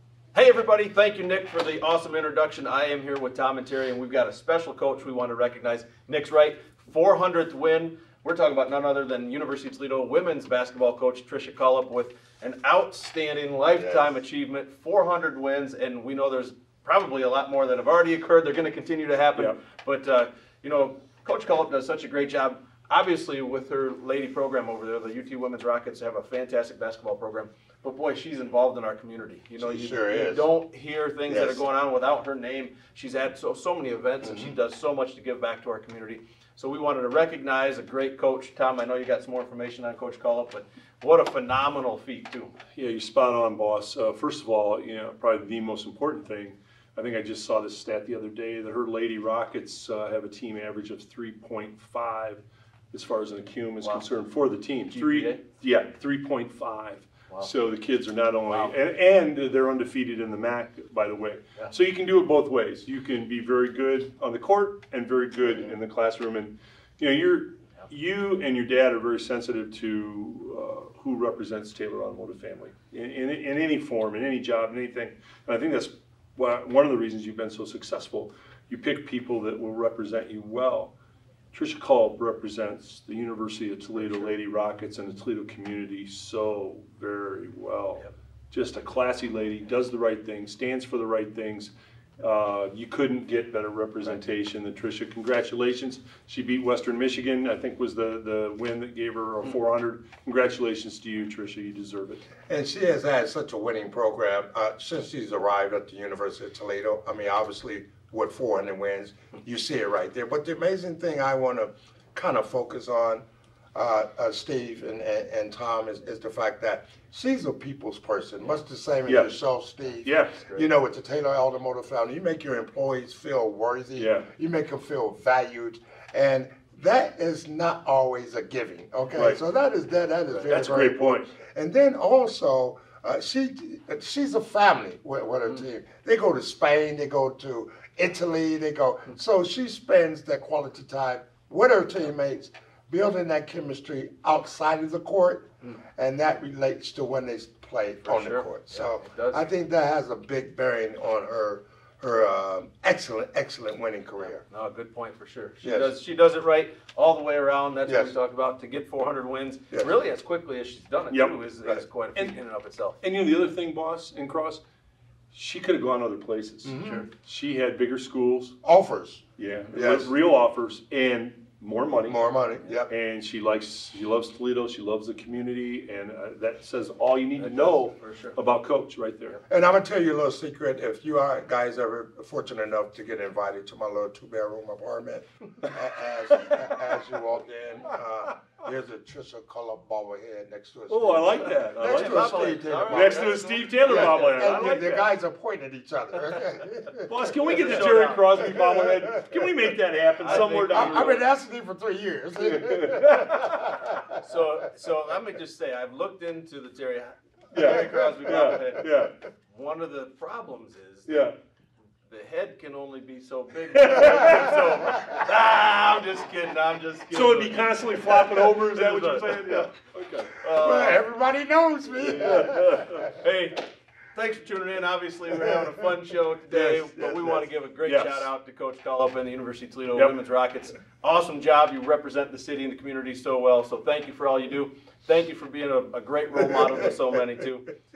Hey everybody, thank you Nick for the awesome introduction. I am here with Tom and Terry and we've got a special coach we want to recognize. Nick's right, 400th win. We're talking about none other than University of Toledo women's basketball coach Tricia Cullop with an outstanding lifetime yes. achievement, 400 wins, and we know there's probably a lot more that have already occurred. They're going to continue to happen. Yep. But, uh, you know, Coach Cullop does such a great job. Obviously, with her lady program over there, the UT Women's Rockets have a fantastic basketball program. But boy, she's involved in our community. You know, she you, sure you don't hear things yes. that are going on without her name. She's at so so many events, mm-hmm. and she mm-hmm. does so much to give back to our community. So we wanted to recognize a great coach. Tom, I know you got some more information on Coach Cullop, but what a phenomenal feat too. Yeah, you're spot on, boss. Uh, first of all, you know, probably the most important thing. I think I just saw this stat the other day that her Lady Rockets uh, have a team average of 3.5 as far as an ACUME is wow. concerned for the team. GPA? Three, yeah, 3.5. Wow. So the kids are not only, wow. and, and, they're undefeated in the MAC, by the way. Yeah. So you can do it both ways. You can be very good on the court and very good in the classroom. And you know, you're, you and your dad are very sensitive to uh, who represents Taylor Automotive Family in, in, in, any form, in any job, in anything. And I think that's one of the reasons you've been so successful. You pick people that will represent you well. Tricia Cullop represents the University of Toledo Lady Rockets and the Toledo community so very well. Yep. Just a classy lady, does the right thing, stands for the right things. Uh, you couldn't get better representation than Tricia. Congratulations. She beat Western Michigan, I think was the, the win that gave her a mm. 400. Congratulations to you, Tricia. You deserve it. And she has had such a winning program uh, since she's arrived at the University of Toledo. I mean, obviously, with 400 wins. You see it right there. But the amazing thing I want to kind of focus on, uh, uh, Steve and, and, and Tom, is, is, the fact that she's a people's person, much the same as yourself, Steve. Yeah. You know, with the Taylor Automotive Foundry, you make your employees feel worthy. Yeah. You make them feel valued. And that is not always a giving. Okay. Right. So that is that that is very, That's a great point. And then also uh, she she's a family with, with her mm-hmm. team. They go to Spain, they go to Italy, they go. So she spends that quality time with her teammates, building that chemistry outside of the court, mm. and that relates to when they play For on sure. the court. So yeah, I think that has a big bearing on her her um, excellent, excellent winning career. No, good point for sure. She yes. does she does it right all the way around. That's yes. what we talked about to get 400 wins yes. really as quickly as she's done it yep. too is, right. is quite a feat and, in and of itself. And you know the other thing, boss and Cross, she could have gone other places. Mm-hmm. Sure. She had bigger schools, offers. Yeah, yes. real offers, and more money. More money. Yep. And she likes, she loves Toledo. She loves the community, and uh, that says all you need to know sure. about Coach right there. And I'm gonna tell you a little secret. If you are guys ever fortunate enough to get invited to my little two bedroom apartment, as, as you walk in. Uh, there's a Tricia Cullop bobblehead next to a Oh, I like that. I next like to a Steve Taylor right. Next to a Steve Taylor yeah, bobblehead. I like the, that. guys are pointing at each other. Boss, can we get the Terry Crosby bobblehead? Can we make that happen I somewhere down the road? I've been asking him for three years. so, so let me just say, I've looked into the Terry, yeah. Terry Crosby bobblehead. Yeah. One of the problems is yeah the head can only be so big. so, ah, I'm just kidding. I'm just kidding. So it'd be constantly flopping over. Is that what you're saying? Yeah. Okay. Uh, well, everybody knows me. hey, thanks for tuning in. Obviously, we're having a fun show today, yes, but yes, we yes. want to give a great shout out to Coach Cullop and the University of Toledo yep. Women's Rockets. Awesome job. You represent the city and the community so well. So thank you for all you do. Thank you for being a, a great role model to so many too